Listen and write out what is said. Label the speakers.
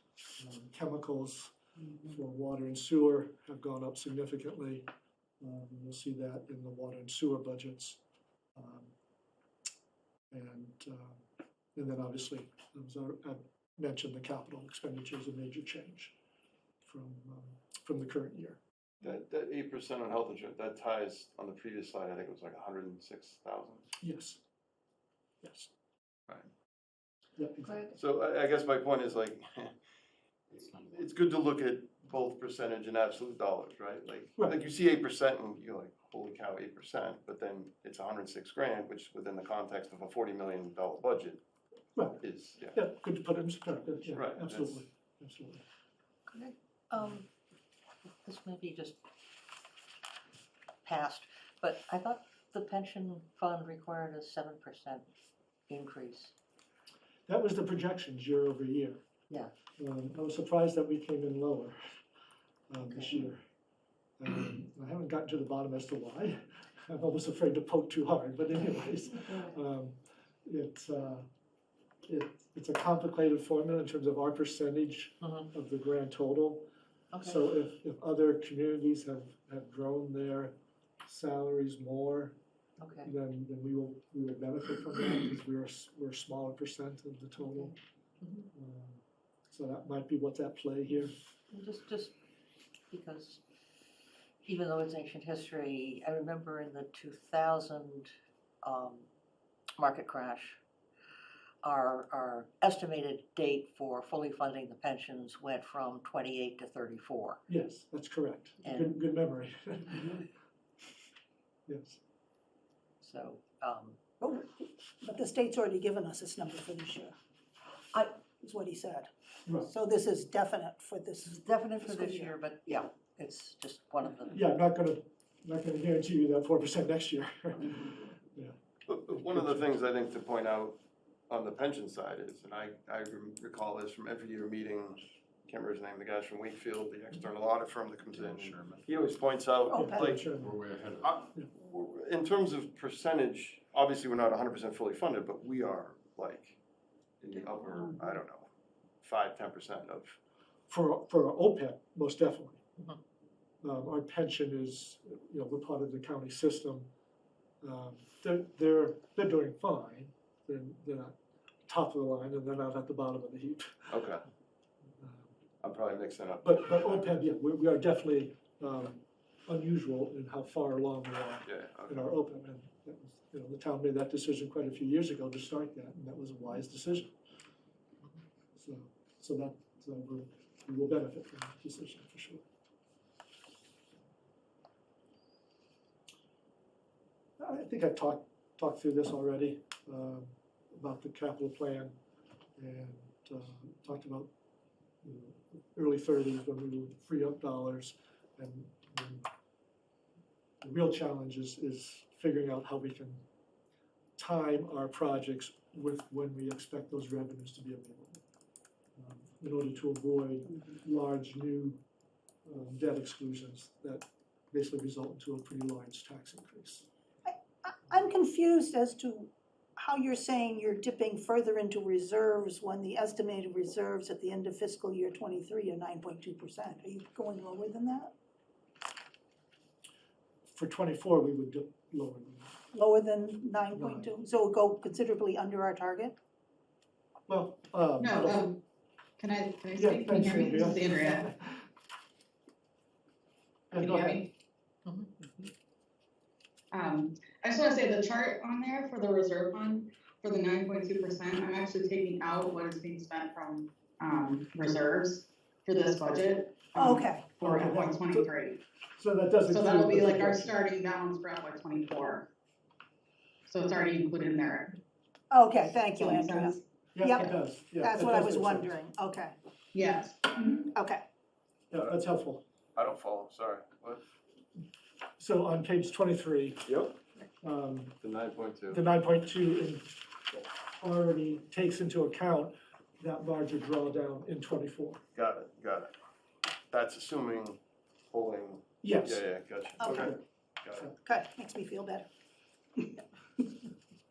Speaker 1: Um, Chemicals for water and sewer have gone up significantly. Um, and You'll see that in the water and sewer budgets. Um, And, uh, and then obviously, as I I mentioned, the capital expenditure is a major change from, um, from the current year.
Speaker 2: That, that eight percent on health insurance, that ties on the previous slide, I think it was like hundred and six thousand.
Speaker 1: Yes. Yes.
Speaker 2: Right.
Speaker 1: Yeah, exactly.
Speaker 3: But
Speaker 2: So I, I guess my point is like,
Speaker 4: not bad.
Speaker 2: it's good to look at both percentage and absolute dollars, right? Like,
Speaker 1: Right.
Speaker 2: like you see eight percent and you're like, holy cow, eight percent, but then it's hundred and six grand, which within the context of a forty million dollar budget
Speaker 1: Right.
Speaker 2: is, yeah.
Speaker 1: Yeah, good to put it in perspective, yeah,
Speaker 2: Right, that's-
Speaker 1: absolutely, absolutely.
Speaker 3: um, this may be just past, but I thought the pension fund required a seven percent increase.
Speaker 1: That was the projections year over year.
Speaker 3: Yeah.
Speaker 1: Um, I was surprised that we came in lower, um, this
Speaker 3: Okay.
Speaker 1: year. Um, I haven't gotten to the bottom as to why, I'm always afraid to poke too hard, but anyways,
Speaker 3: Mm-hmm.
Speaker 1: um, it's, uh, it, it's a complicated formula in terms of our percentage
Speaker 3: Mhm.
Speaker 1: of the grand total.
Speaker 3: Okay,
Speaker 1: So if, if other communities have, have grown their salaries more,
Speaker 3: okay.
Speaker 1: then, then we will, we will benefit from that because we're, a s- we're a smaller percent of the total.
Speaker 3: Mhm.
Speaker 1: Um, So that might be what's at play here.
Speaker 3: Just, just because even though it's ancient history, I remember in the two thousand, um, market crash, our, our estimated date for fully funding the pensions went from twenty-eight to thirty-four.
Speaker 1: Yes, that's correct. Good,
Speaker 3: And-
Speaker 1: good memory. Yes,
Speaker 3: So, um,
Speaker 5: Oh, But the state's already given us this number for this year.
Speaker 3: I-
Speaker 5: Is what he said.
Speaker 1: right.
Speaker 5: So this is definite for
Speaker 3: this
Speaker 5: this,
Speaker 3: is definite for
Speaker 5: Fiscal
Speaker 3: this
Speaker 5: year.
Speaker 3: year, but yeah, it's just one of the,
Speaker 1: Yeah, I'm not gonna, not gonna guarantee you that four percent next year.
Speaker 2: But but one of the things I think to point out on the pension side is, and I, I rem- recall this from every year meeting, can't remember his name, the guy from Wakefield, the external audit firm that comes in.
Speaker 4: Sherman.
Speaker 2: He always points
Speaker 5: Oh,
Speaker 2: out,
Speaker 5: Pat.
Speaker 2: like,
Speaker 1: Sure.
Speaker 4: We're way ahead of.
Speaker 2: uh, in terms of percentage, obviously, we're not hundred percent fully funded, but we are like in the upper, I don't know, five, ten percent of,
Speaker 1: For, for our OPEB, most definitely.
Speaker 3: Mhm.
Speaker 1: Um, our pension is, you know, we're part of the county system. Um, they're, they're, they're doing fine. They're, they're not top of the line and they're not at the bottom of the heap.
Speaker 2: okay,
Speaker 1: Um,
Speaker 2: I'm probably mixing up.
Speaker 1: But, but OPEB, yeah, we, we are definitely, um, unusual in how far along we are
Speaker 2: Yeah,
Speaker 1: uh, in
Speaker 2: okay,
Speaker 1: our OPEB. And that was, you know, the town made that decision quite a few years ago to start that, and that was a wise decision. So, so that, so we'll, we will benefit from that decision for sure. I I think I've talked, talked through this already, um, about the capital plan and, uh, talked about you know, early thirties when we would free up dollars and and the real challenge is, is figuring out how we can time our projects with when we expect those revenues to be available. um, In order to avoid large new um, debt exclusions that basically result into a pretty large tax increase.
Speaker 5: I- I'm confused as to how you're saying you're dipping further into reserves when the estimated reserves at the end of fiscal year twenty-three are nine point two percent. Are you going lower than that?
Speaker 1: For twenty-four, we would dip lower than that.
Speaker 5: Lower than nine point two? So it'll go considerably under our target?
Speaker 1: Well, um.
Speaker 6: No, um, can I, can I speak? Can you hear me? This is Andrea. Can you hear me?
Speaker 3: Mhm.
Speaker 6: Um, I just wanna say the chart on there for the reserve fund, for the nine point two percent, I'm actually taking out what is being spent from, um, reserves for this budget. um,
Speaker 5: Oh, Okay,
Speaker 6: For FY twenty-three.
Speaker 1: So that doesn't.
Speaker 6: So that'll be like our starting balance for FY twenty-four. So it's already included in there.
Speaker 5: okay, thank
Speaker 6: Does
Speaker 5: you,
Speaker 6: that make
Speaker 5: Andrea.
Speaker 6: sense?
Speaker 1: Yeah,
Speaker 5: Yep.
Speaker 1: it does, yeah.
Speaker 5: That's
Speaker 1: it
Speaker 5: what I
Speaker 1: does
Speaker 5: was
Speaker 1: make sense.
Speaker 5: wondering. Okay,
Speaker 6: Yes.
Speaker 5: okay.
Speaker 1: Yeah, that's helpful.
Speaker 2: I don't follow, sorry, what?
Speaker 1: So on page twenty-three,
Speaker 2: Yep.
Speaker 1: um,
Speaker 2: The nine point two.
Speaker 1: the nine point two already takes into account that larger drawdown in twenty-four.
Speaker 2: Got it, got it. That's assuming pulling, yeah,
Speaker 1: Yes.
Speaker 2: yeah, gotcha,
Speaker 5: Okay.
Speaker 2: okay, got it.
Speaker 5: Good, makes me feel better.